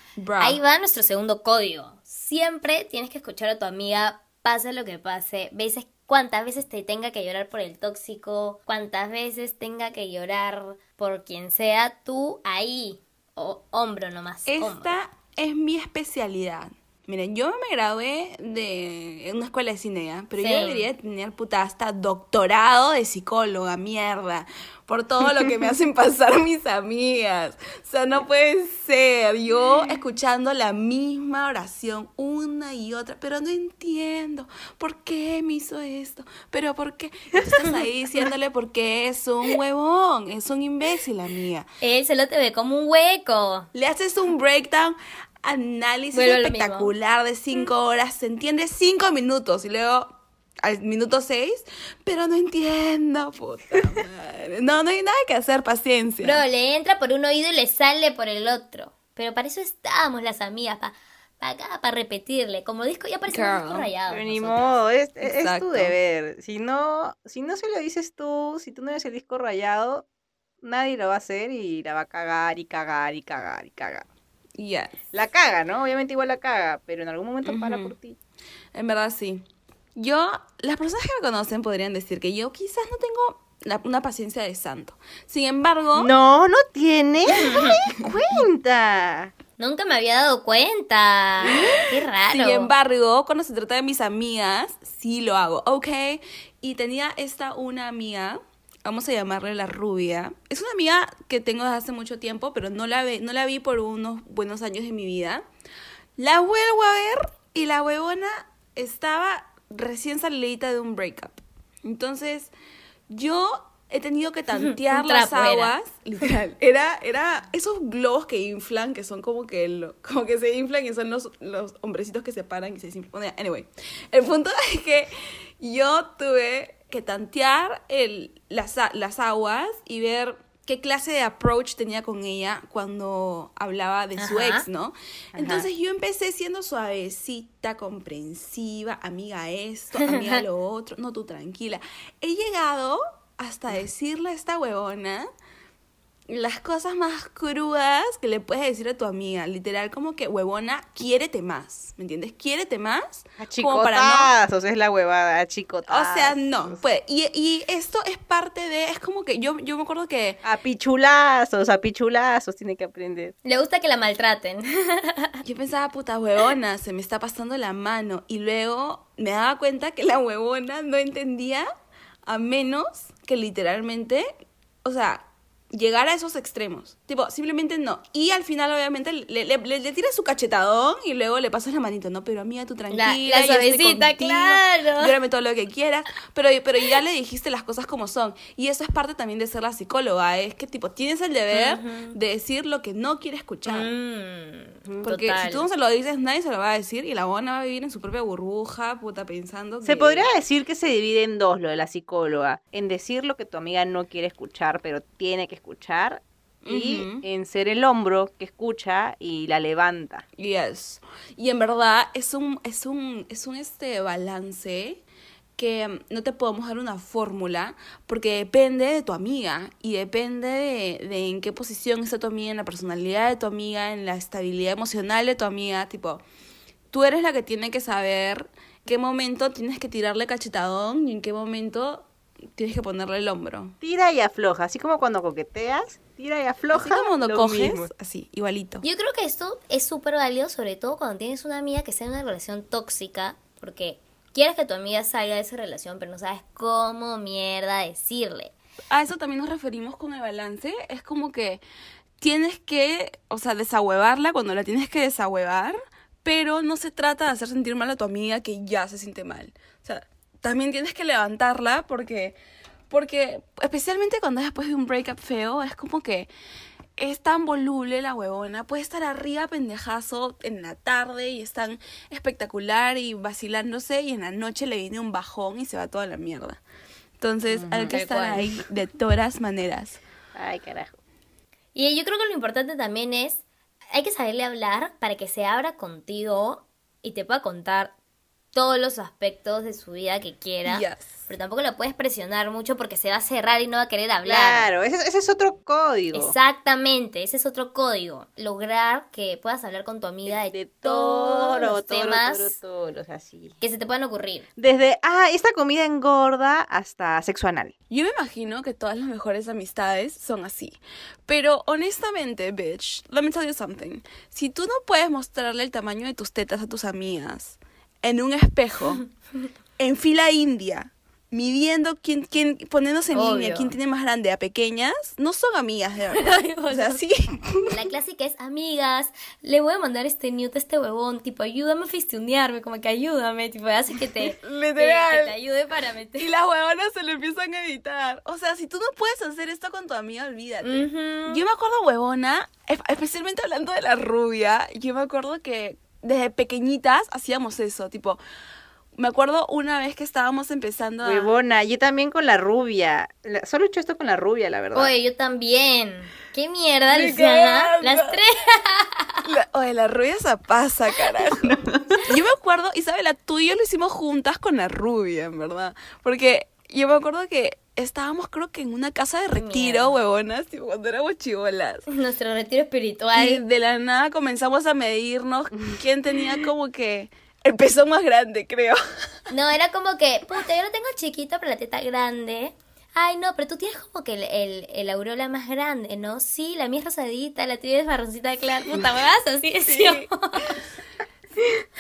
Bro. ahí va nuestro segundo código. Siempre tienes que escuchar a tu amiga, pase lo que pase. Veces, cuántas veces te tenga que llorar por el tóxico, cuántas veces tenga que llorar por quien sea, tú ahí. O hombro nomás. hombro. Esta es mi especialidad. Miren, yo me gradué de una escuela de cine, pero yo Sí. debería tener puta hasta doctorado de psicóloga, mierda, por todo lo que me hacen pasar mis amigas. O sea, no puede ser. Yo escuchando la misma oración una y otra, pero no entiendo por qué me hizo esto, pero por qué. Tú estás ahí diciéndole porque es un huevón, es un imbécil, amiga. Él se lo te ve como un hueco. Le haces un breakdown, análisis espectacular de cinco horas, se entiende cinco minutos y luego al minuto seis, pero no entiendo, puta madre. No, no hay nada que hacer, paciencia. Bro, le entra por un oído y le sale por el otro. Pero para eso estábamos las amigas, para acá, para repetirle. Como disco, ya parecemos Girl. disco rayado. Pero ni modo, es, es- tu deber. Si no, si no se lo dices tú, si tú no eres el disco rayado, nadie lo va a hacer y la va a cagar y cagar y cagar y cagar. Yes. La caga, ¿no? Obviamente igual la caga, pero en algún momento para Ujú. por ti. En verdad sí. Yo, las personas que me conocen podrían decir que yo quizás no tengo la- una paciencia de santo. Sin embargo, No, no tiene. No me des cuenta. Nunca me había dado cuenta. Qué raro. Sin embargo, cuando se trata de mis amigas, sí lo hago, ¿ok? Y tenía esta una amiga, vamos a llamarle la rubia. Es una amiga que tengo desde hace mucho tiempo, pero no la, ve, no la vi por unos buenos años de mi vida. La vuelvo a ver y la huevona estaba recién salidita de un breakup. Entonces, yo he tenido que tantear las aguas. Literal. Era, era esos globos que inflan, que son como que, lo- como que se inflan y son los, los hombrecitos que se paran y se desinflan. Anyway, el punto es que yo tuve que tantear el, las, las aguas y ver qué clase de approach tenía con ella cuando hablaba de su Ajá. ex, ¿no? Entonces yo empecé siendo suavecita, comprensiva, amiga esto, amiga lo otro, no tú tranquila. He llegado hasta decirle a esta huevona las cosas más crudas que le puedes decir a tu amiga. Literal, como que, huevona, quiérete más. ¿Me entiendes? Quiérete más. Como para no es la huevada, achicotazos. o sea, no, pues, y, y esto es parte de, es como que yo, yo me acuerdo que, A pichulazos, a pichulazos tiene que aprender. Le gusta que la maltraten. yo pensaba, puta huevona, se me está pasando la mano, y luego me daba cuenta que la huevona no entendía a menos que literalmente, o sea, llegar a esos extremos. Tipo, simplemente no. Y al final, obviamente, le, le, le, le tiras su cachetadón y luego le pasas la manito, ¿no? Pero amiga, tú tranquila. la estoy suavecita, claro. Llórame todo lo que quieras. Pero, pero ya le dijiste las cosas como son. Y eso es parte también de ser la psicóloga. Es que, tipo, tienes el deber de decir lo que no quiere escuchar. Mm, Porque total. si tú no se lo dices, nadie se lo va a decir y la buena va a vivir en su propia burbuja, puta, pensando que... Se podría decir que se divide en dos lo de la psicóloga, en decir lo que tu amiga no quiere escuchar, pero tiene que escuchar, y en ser el hombro que escucha y la levanta. Yes. Y en verdad es un, es un, es un este balance que mm, no te podemos dar una fórmula porque depende de tu amiga y depende de, de en qué posición está tu amiga, en la personalidad de tu amiga, en la estabilidad emocional de tu amiga, tipo, tú eres la que tiene que saber qué momento tienes que tirarle cachetadón y en qué momento tienes que ponerle el hombro. Tira y afloja, así como cuando coqueteas, tira y afloja. Así como cuando lo coges, mismo. así, igualito. Yo creo que esto es súper válido, sobre todo cuando tienes una amiga que sea en una relación tóxica, porque quieres que tu amiga salga de esa relación, pero no sabes cómo mierda decirle. A eso también nos referimos con el balance. Es como que tienes que, o sea, desahuevarla cuando la tienes que desahuevar, pero no se trata de hacer sentir mal a tu amiga que ya se siente mal. O sea, también tienes que levantarla porque, porque especialmente cuando es después de un breakup feo, es como que es tan voluble la huevona, puede estar arriba pendejazo en la tarde y es tan espectacular y vacilándose y en la noche le viene un bajón y se va toda la mierda. Entonces hay que estar cual. ahí de todas maneras. Ay, carajo. Y yo creo que lo importante también es, hay que saberle hablar para que se abra contigo y te pueda contar todos los aspectos de su vida que quiera. Yes. Pero tampoco la puedes presionar mucho porque se va a cerrar y no va a querer hablar. Claro, ese, ese es otro código. Exactamente, ese es otro código. Lograr que puedas hablar con tu amiga de, todos los temas toro, que se te puedan ocurrir. Desde, ah, esta comida engorda hasta sexo anal. Yo me imagino que todas las mejores amistades son así. Pero honestamente, bitch, let me tell you something. Si tú no puedes mostrarle el tamaño de tus tetas a tus amigas en un espejo, en fila india, midiendo quién, quién, poniéndose en Obvio. línea quién tiene más grande a pequeñas, no son amigas de verdad. O sea, sí. La clásica es, amigas, le voy a mandar este nude a este huevón, tipo, ayúdame a fistunearme, como que ayúdame, tipo, hace que te, Literal. que te ayude para meter. Y las huevonas se lo empiezan a editar. O sea, si tú no puedes hacer esto con tu amiga, olvídate. Yo me acuerdo, huevona, es- especialmente hablando de la rubia, yo me acuerdo que desde pequeñitas hacíamos eso, tipo, me acuerdo una vez que estábamos empezando a... Huevona, yo también con la rubia. La- solo he hecho esto con la rubia, la verdad. Oye, yo también. ¿Qué mierda, Luciana? Las tres. La- oye, la rubia se pasa, carajo. Yo me acuerdo, Isabela, tú y yo lo hicimos juntas con la rubia, en verdad. Porque yo me acuerdo que estábamos, creo que en una casa de retiro, Mierda. huevonas, tipo, cuando éramos chivolas. Nuestro retiro Y espiritual. de la nada comenzamos a medirnos quién tenía como que el peso más grande, creo. No, era como que, puta, yo lo tengo chiquito, pero la teta grande. Ay, no, pero tú tienes como que el, el, el aureola más grande, ¿no? Sí, la mía es rosadita, la tuya es marroncita clara. Puta, me vas así, Sí.